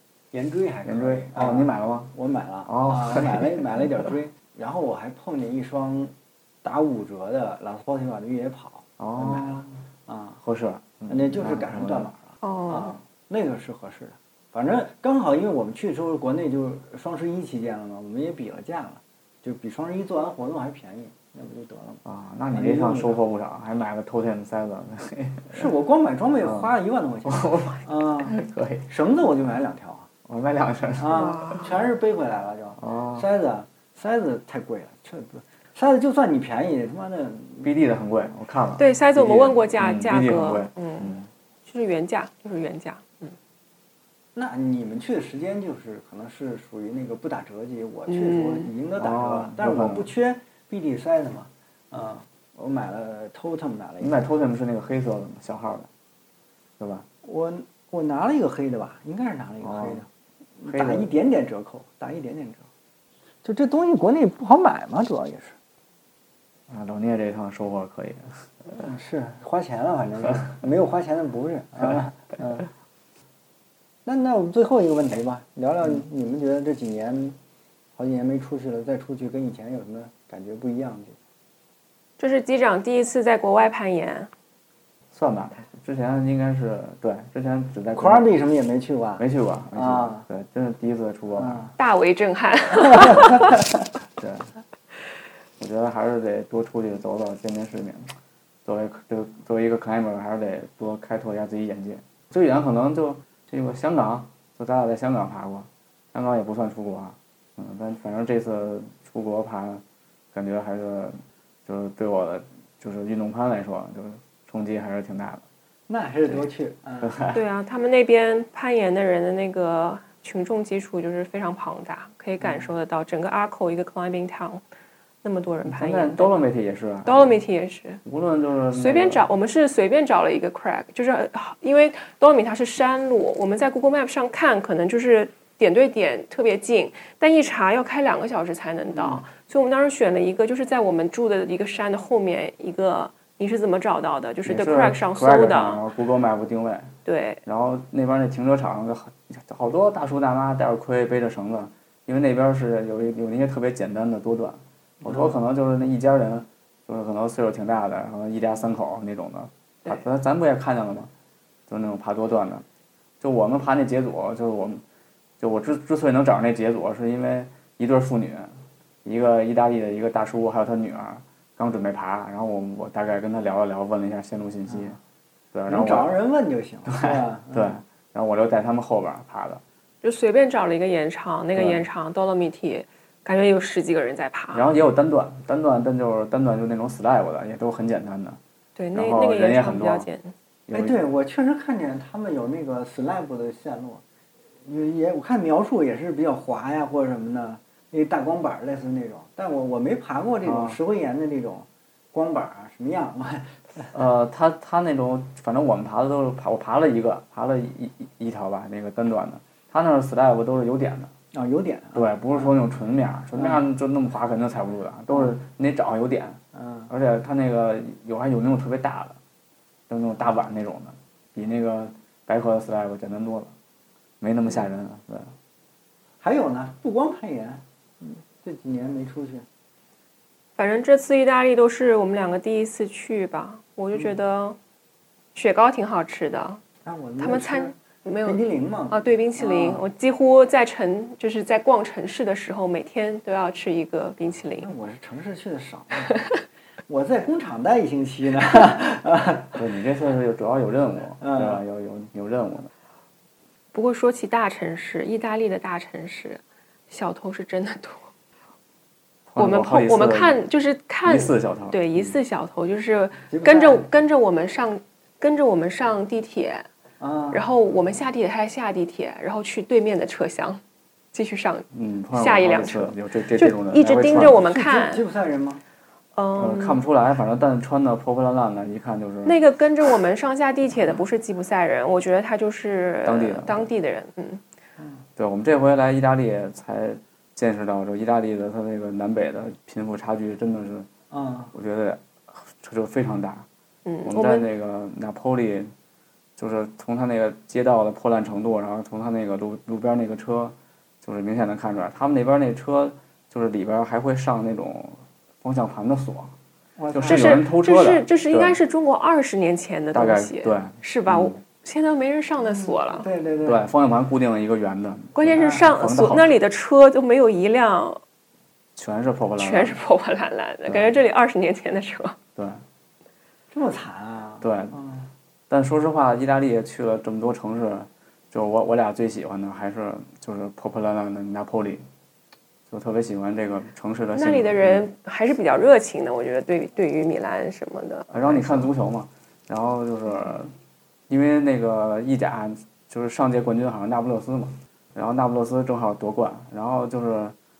圆锥还可以圆锥。啊哦，你买了吗？我买了，哦啊买了买了一点锥，然后我还碰见一双打五折的拉斯波提瓦的越野跑，我买哦了，啊，合适，嗯那就是赶上断码了哦啊，，那个是合适的。反正刚好，因为我们去的时候国内就是双十一期间了嘛，我们也比了价了，就比双十一做完活动还便宜，那不就得了吗？嗯啊，那你这趟收获不少，还买了 Totem 塞子，是我光买装备花了一万多块钱啊， 可以，绳子我就买了两条啊我买两身。啊，全是背回来了就。哦，塞子，塞子太贵了，这不塞子就算你便宜，他妈的 BD 的很贵，我看了。对塞子我们 BD 问过价嗯价 BD 很格贵，嗯，嗯，就是原价，就是原价，嗯，那你们去的时间就是可能是属于那个不打折季，我去的时候已经都打折了，哦但是有我可能不缺 BD 塞的嘛，啊、我买了 Totem 买了一你个，买 Totem 是那个黑色的吗？小号的，对吧？我我拿了一个黑的吧，应该是拿了一个黑的，黑的打一点点折扣，打一点点折扣，就这东西国内不好买嘛，主要也是，啊，老聂这一趟收获可以。嗯，是花钱了，反 正是没有花钱的不是啊，嗯。那那我们最后一个问题吧，聊聊嗯你们觉得这几年，好几年没出去了，再出去跟以前有什么感觉不一样的？这是机长第一次在国外攀岩，算吧，之前应该是对，之前只在国内 Krabi 什么也没去过啊，没去过，没去过，啊对，真是第一次嗯出国玩，啊，大为震 撼。对，我觉得还是得多出去走走，见见世面。作为作作为一个 climber，还是得多开拓一下自己眼界。最远可能就这个香港，就咱俩在香港爬过，香港也不算出国啊，嗯，但反正这次出国爬，感觉还是就是对我的就是运动攀来说，就是冲击还是挺大的。那还是多去啊。对啊，他们那边攀岩的人的那个群众基础就是非常庞大，可以感受得到整个阿扣一个 climbing town 那嗯么多人攀咱在岩。 Dolomite 也是啊 Dolomite 也是无论就是那个随便找，我们是随便找了一个 crack，就是呃因为 Dolomite 它是山路，我们在 Google Map 上看可能就是点对点特别近，但一查要开两个小时才能到，嗯所以我们当时选了一个就是在我们住的一个山的后面一个。你是怎么找到的？就是也 The 是 Crack 上搜 Crack 上然的，后 Google Map 定位，对，然后那边那停车场有好好多大叔大妈带着盔背着绳子，因为那边是有一有那些特别简单的多段，好多可能就是那一家人，就是可能岁数挺大的，然后一家三口那种的，爬咱咱不也看见了吗？就是那种爬多段的，就我们爬那节组，就是我们，就我之之所以能找着那节组，是因为一对父女，一个意大利的一个大叔，还有他女儿。刚准备爬，然后我我大概跟他聊了聊，问了一下线路信息，对，然后啊能我找着人问就行，对吧？ 对，然后我就在他们后边儿爬的。就随便找了一个岩场，那个对岩场 Dolomiti，感觉有十几个人在爬。然后也有单段，单段但就是单段就是那种 slab 的，也都很简单的。对，那然后那个人也岩场很比多较简单。有哎，一对我确实看见他们有那个 slab 的线路，也也我看描述也是比较滑呀或者什么的，那大光板儿类似那种，但我我没爬过这种啊石灰岩的那种光板儿啊什么样，我呃，他他那种，反正我们爬的都是爬，我爬了一个，爬了一一一条吧，那个单段的。他那儿 slab 都是有点的， 啊有点啊，对，不是说那种纯面儿，纯面儿就那么滑肯定踩不住的，都是你得找有点，嗯，而且他那个有还有那种特别大的，就那种大碗那种的，比那个白河的 slab 简单多了，没那么吓人。啊对，还有呢，不光攀岩，嗯，这几年没出去，反正这次意大利都是我们两个第一次去吧，我嗯就觉得雪糕挺好吃的，但我他他们餐没有冰激凌嘛，啊，对冰淇淋，哦啊我几乎在城就是在逛城市的时候，每天都要吃一个冰淇淋那。我是城市去的少， 我在工厂待一星期呢。对你这次是有主要有任务，对吧？有有有任务的。不过说起大城市，意大利的大城市，小偷是真的多。我们哦好碰几次我们看就是看疑似小嗯偷，对，疑似小偷就是吉普赛跟着跟着我们上跟着我们上地铁，啊，然后我们下地铁，他下地铁，然后去对面的车厢继续上，嗯，碰上过下一好辆几车次有这这这种就的一直来回盯窜着我们是吉看吉。普赛人吗？呃嗯，看不出来，反正但穿的破破烂烂的，一看就是那个跟着我们上下地铁的不是吉普赛人，我觉得他就是当地的当地的人。嗯，对我们这回来意大利才见识到，就意大利的它那个南北的贫富差距真的是，啊，我觉得这就非常大。嗯我们我在们那个拿坡里，就是从他那个街道的破烂程度，然后从他那个路路边那个车，就是明显能看出来，他们那边那车就是里边还会上那种方向盘的锁，我就是操这有是人偷这车的是这是应对该是中国二十年前的大东概西，对是吧？嗯我现在都没人上那锁了。对对对对，方向盘固定了一个圆的，关键是防上啊得锁好那里的车都没有一辆，全是破破烂烂，全是破破烂烂的，感嗯觉这里二十年前 的车。对这么惨啊！对。嗯，但说实话，意大利去了这么多城市，就我我俩最喜欢的还是就是破破烂烂的拿破里，就特别喜欢这个城市的性那格。里的人还是比较热情的，我觉得对于对于米兰什么的，然后你看足球嘛，然后就是因为那个意甲就是上届冠军好像那不勒斯嘛，然后那不勒斯正好夺冠，然后就是